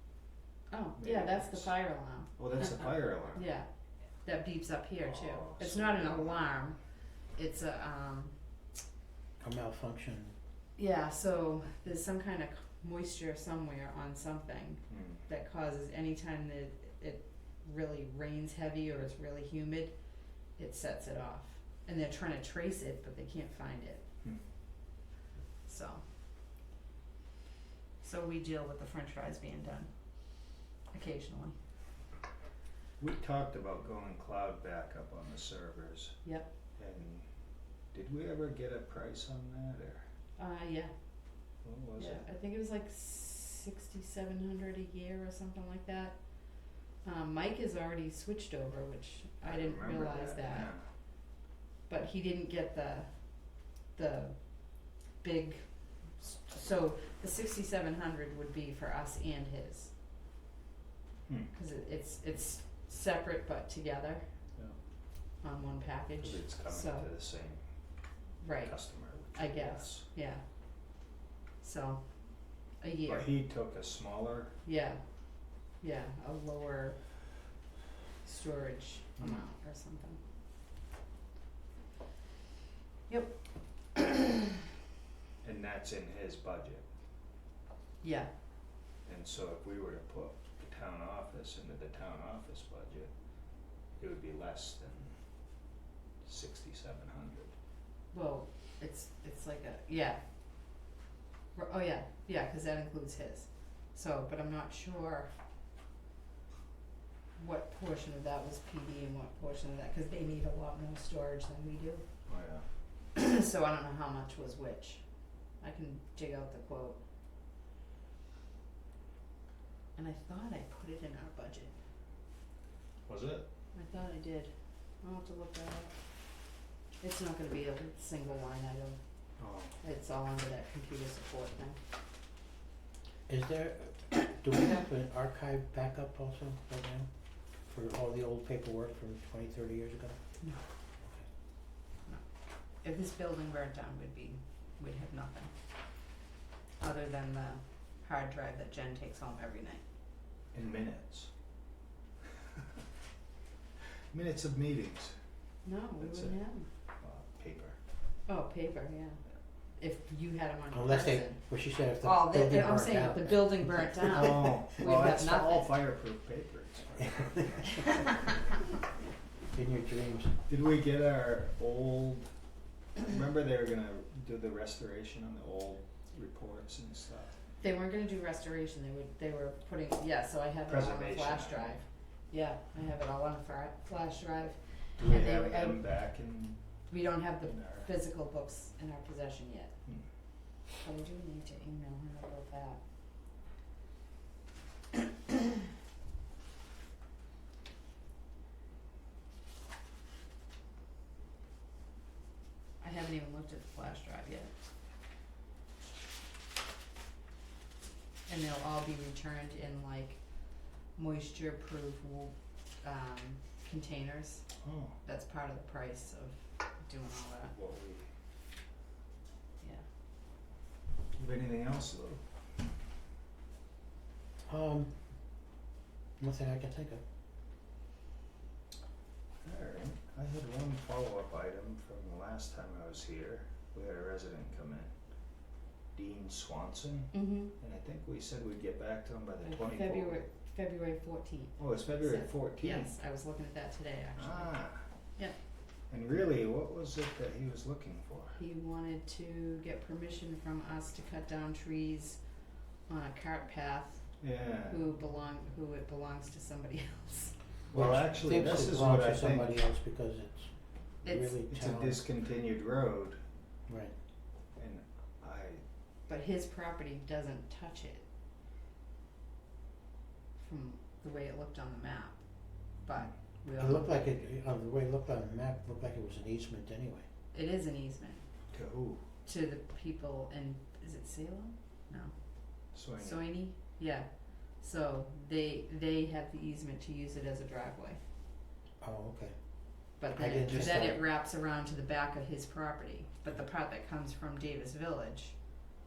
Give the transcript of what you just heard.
Oh, Maybe yeah, that's the it's- fire alarm. Well, Oh, that's the fire alarm. Yeah, that beeps up here too. Oh, It's so- not an alarm. It's a, um, A malfunction. yeah, so there's some kind of moisture somewhere on something Hmm. that causes anytime that it really rains heavy or it's really humid, it sets it off. And they're trying to trace it, but they can't find it. Hmm. So. So we deal with the french fries being done occasionally. We talked about going cloud backup on the servers. Yep. And did we ever get a price on that or Uh, yeah, what was Yeah, it? I think it was like sixty-seven hundred a year or something like that. Um, Mike has already switched over, which I didn't remember realize that, but he didn't get the, the big, s- so the sixty-seven hundred would be for us and his. Hmm. Cause it, it's, it's separate but together Yeah. on one Yeah, package, 'cause it's coming so, to the same right, customer, which I is guess, us. yeah. So, a year. But he took a smaller, Yeah, yeah, a lower storage Mm. amount or something. and that's in his budget. Yeah, And so if we were to put the town office into the town office budget, it would be less than sixty-seven hundred. well, it's, it's like a, yeah. R- Oh, yeah, yeah, cause that includes his, so, but I'm not sure what portion of that was PD and what portion of that, cause they need a lot more storage than we do, Oh, yeah. so I don't know how much was which. I can dig out the quote. And I thought I put it in our budget. Was it? I thought I did. I'll have to look that up. It's not gonna be a single line item. Oh. It's all under that computer support thing. Is there, do we have an archive backup also right now for all the old paperwork from 20, 30 years ago? No. If this building burnt down, we'd be, we'd have nothing. Other than the hard drive that Jen takes home every night. In minutes. minutes of meetings. No, we That's wouldn't have 'em. Uh, paper. Oh, paper, yeah. If you had them on your Unless they, person. well, she said if the Oh, building the, I'm burnt saying if down. the building burnt down. Oh, We've well, got that's all nothing. fireproof paper. It's fine. In your dreams. Did we get our old? Remember they were gonna do the restoration on the old reports and stuff. They weren't gonna do restoration, they would, they were putting, yeah, so I have it all on a Preservation. flash drive. Yeah, I have it all on a fra- flash drive. Do we And they have were- them back in, We don't have the in our? physical books in our possession yet, Hmm. but I do need to email her about that. I haven't even looked at the flash drive yet. And they'll all be returned in like moisture proof um containers, Oh, that's part of the price of doing all that, what we, yeah. have anything else though? Um, nothing I can think of. Alright, I had one follow-up item from the last time I was here. We had a resident come in. Dean Swanson, Mm-hmm. and I think we said we'd get back to him by the Like twenty-fourth. February, February fourteenth. Oh, it's February So- fourteenth. Yes, I was looking at that today, actually. Ah. Yeah. And really, what was it that he was looking for? He wanted to get permission from us to cut down trees on a cart path Yeah. who belong, who it belongs to somebody else. Well, Which actually, thinks this it is what I belongs to think. somebody else because it's It's- really It's a town. discontinued road, Right. and I, But his property doesn't touch it. From the way it looked on the map, but we all. It looked like it, on the way it looked on the map, it looked like it was an easement anyway. It is an easement to who? to the people in, is it Salem? No. So I knew- Soini, yeah. So they they have the easement to use it as a driveway, Oh, okay. but I then didn't it, just then know. it wraps around to the back of his property. But the part that comes from Davis Village,